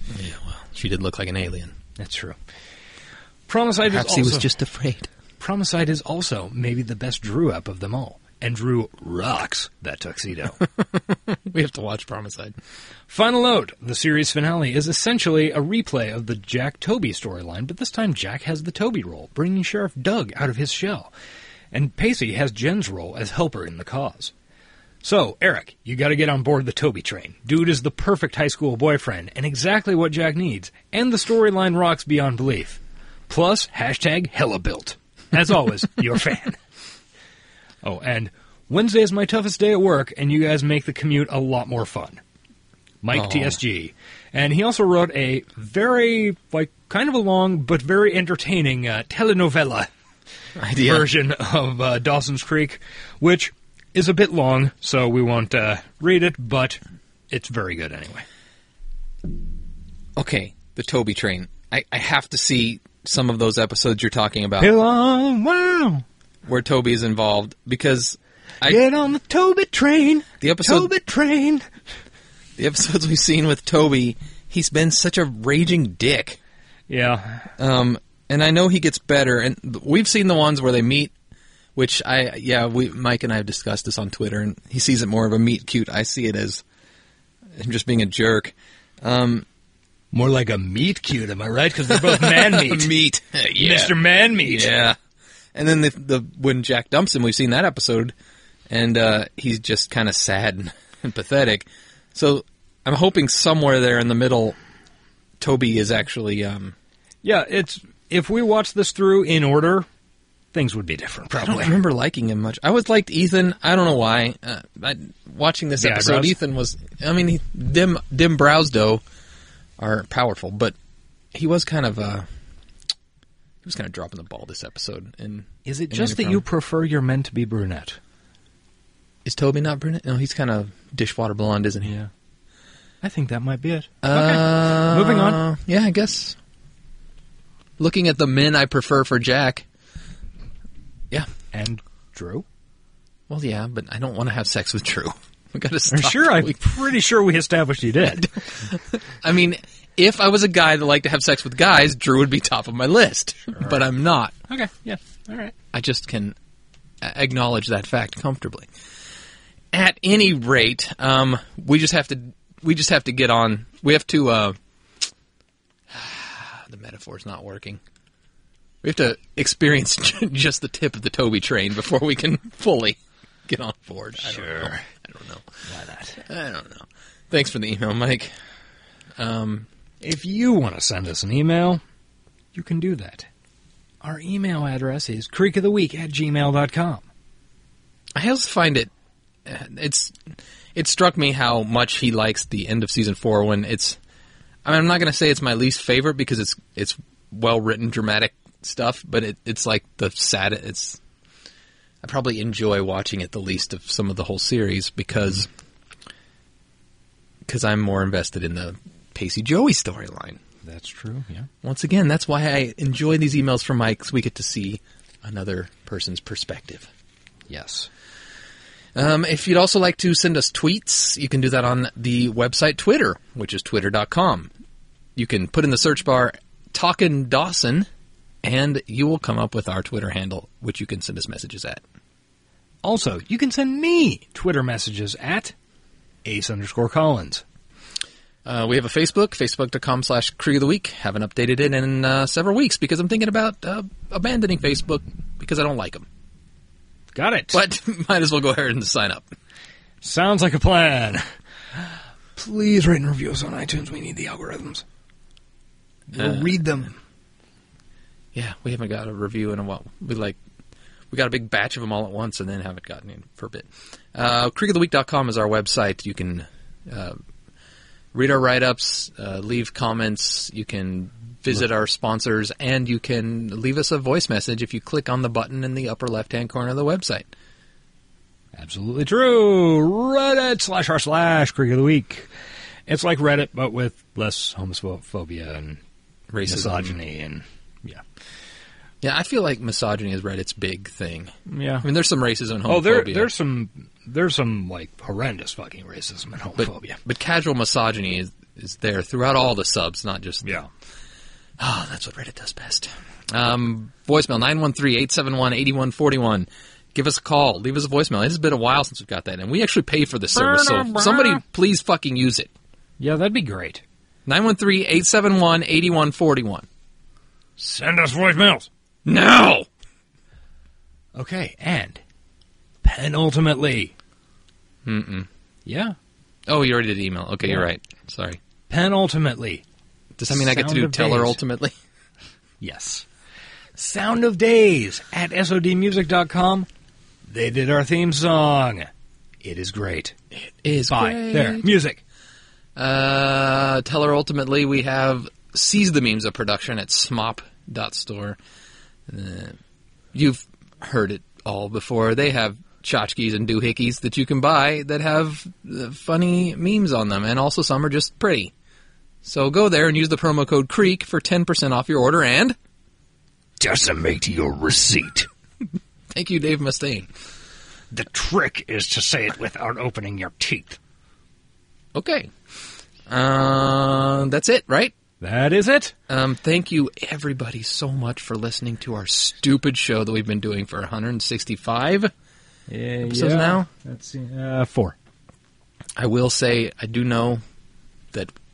Yeah, well, she did look like an alien. That's true. Promicide Perhaps is he also, was just afraid. Promicide is also maybe the best Drew up of them all. And Drew rocks that tuxedo. we have to watch Promicide. Final note the series finale is essentially a replay of the Jack Toby storyline, but this time Jack has the Toby role, bringing Sheriff Doug out of his shell. And Pacey has Jen's role as helper in the cause. So, Eric, you gotta get on board the Toby train. Dude is the perfect high school boyfriend, and exactly what Jack needs, and the storyline rocks beyond belief. Plus, hashtag hella built. As always, your fan. Oh, and Wednesday is my toughest day at work, and you guys make the commute a lot more fun. Mike Aw. TSG. And he also wrote a very, like, kind of a long, but very entertaining uh, telenovela Idea. version of uh, Dawson's Creek, which is a bit long, so we won't uh, read it, but it's very good anyway. Okay, the Toby train. I, I have to see some of those episodes you're talking about Hello, wow. where Toby is involved because I, Get on the Toby train. the episode Toby train. the episodes we've seen with Toby, he's been such a raging dick. Yeah. Um, and I know he gets better, and we've seen the ones where they meet, which I yeah, we Mike and I have discussed this on Twitter, and he sees it more of a meet cute. I see it as him just being a jerk. Um, more like a meat cute, am I right? Because they're both man meat. meat, yeah. Mr. Man meat. Yeah. And then the, the when Jack dumps him, we've seen that episode, and uh, he's just kind of sad and pathetic. So I'm hoping somewhere there in the middle, Toby is actually um, Yeah, it's if we watch this through in order, things would be different. Probably. I don't remember liking him much. I always liked Ethan. I don't know why. Uh, I, watching this The episode, eyebrows? Ethan was. I mean, he, dim dim brows though are powerful, but he was kind of uh, he was kind of dropping the ball this episode. And Is it just that you prefer your men to be brunette? is Toby not brunette? No, he's kind of dishwater blonde, isn't he? Yeah. I think that might be it. Uh, okay. Moving on. Yeah, I guess. Looking at the men I prefer for Jack. Yeah. And Drew? Well, yeah, but I don't want to have sex with Drew. We got to I'm stop. sure. I'm pretty sure we established you did. I mean, if I was a guy that liked to have sex with guys, Drew would be top of my list. But I'm not. okay. Yeah. All right. I just can a- acknowledge that fact comfortably. At any rate, um, we just have to we just have to get on. We have to. Uh, the metaphor's not working. We have to experience ju- just the tip of the Toby train before we can fully get on board. I sure. Don't know. I don't know. Why not? I don't know. Thanks for the email, Mike. Um, If you want to send us an email, you can do that. Our email address is creekoftheweek at gmail.com. I also find it uh, it's it struck me how much he likes the end of season four when it's I mean I'm not gonna say it's my least favorite because it's it's well written dramatic stuff, but it, it's like the sad it's I probably enjoy watching it the least of some of the whole series because because I'm more invested in the Pacey Joey storyline. That's true, yeah. Once again, that's why I enjoy these emails from Mike 'cause we get to see another person's perspective. Yes. Um, if you'd also like to send us tweets, you can do that on the website Twitter, which is twitter.com. You can put in the search bar Talkin' Dawson, and you will come up with our Twitter handle, which you can send us messages at. Also, you can send me Twitter messages at ace underscore collins. Uh, we have a Facebook, facebook.com slash Creek of the Week. Haven't updated it in uh, several weeks because I'm thinking about uh, abandoning Facebook because I don't like them. Got it. But might as well go ahead and sign up. Sounds like a plan. Please rate and review us on iTunes. We need the algorithms. We'll Uh, read them. Yeah, we haven't got a review in a while. We like we got a big batch of them all at once, and then haven't gotten in for a bit. Uh, creekoftheweek.com is our website. You can uh, read our write-ups, uh, leave comments. You can visit our sponsors, and you can leave us a voice message if you click on the button in the upper left-hand corner of the website. Absolutely true. Reddit slash r slash Creek of the Week. It's like Reddit, but with less homophobia and Racism. misogyny and yeah. Yeah, I feel like misogyny is Reddit's big thing. Yeah. I mean, there's some racism and homophobia. Oh, there, there's some there's some like horrendous fucking racism and homophobia. But, but casual misogyny is, is there throughout all the subs, not just. Yeah. Oh, that's what Reddit does best. Um, voicemail 913 871 8141. Give us a call. Leave us a voicemail. It has been a while since we've got that, and we actually pay for this service, so if somebody please fucking use it. Yeah, that'd be great. 913 871 8141. Send us voicemails. No! Okay, and penultimately. Mm-mm. Yeah. Oh, you already did email. Okay, you're Yeah. right. Sorry. Penultimately. Does that mean I get to Sound do of tell her days. ultimately? Yes. Sound of Days at SODmusic.com. They did our theme song. It is great. It is Bye. great. There. Music. Uh, tell her ultimately we have Seize the Memes of Production at smop.store. Uh, you've heard it all before. They have tchotchkes and doohickeys that you can buy that have uh, funny memes on them, and also some are just pretty. So go there and use the promo code CREEK for 10% off your order and. Decimate your receipt. Thank you, Dave Mustaine. The trick is to say it without opening your teeth. Okay. Uh, that's it, right? That is it. Um, thank you, everybody, so much for listening to our stupid show that we've been doing for 165 episodes yeah. now. That's uh, four. I will say, I do know that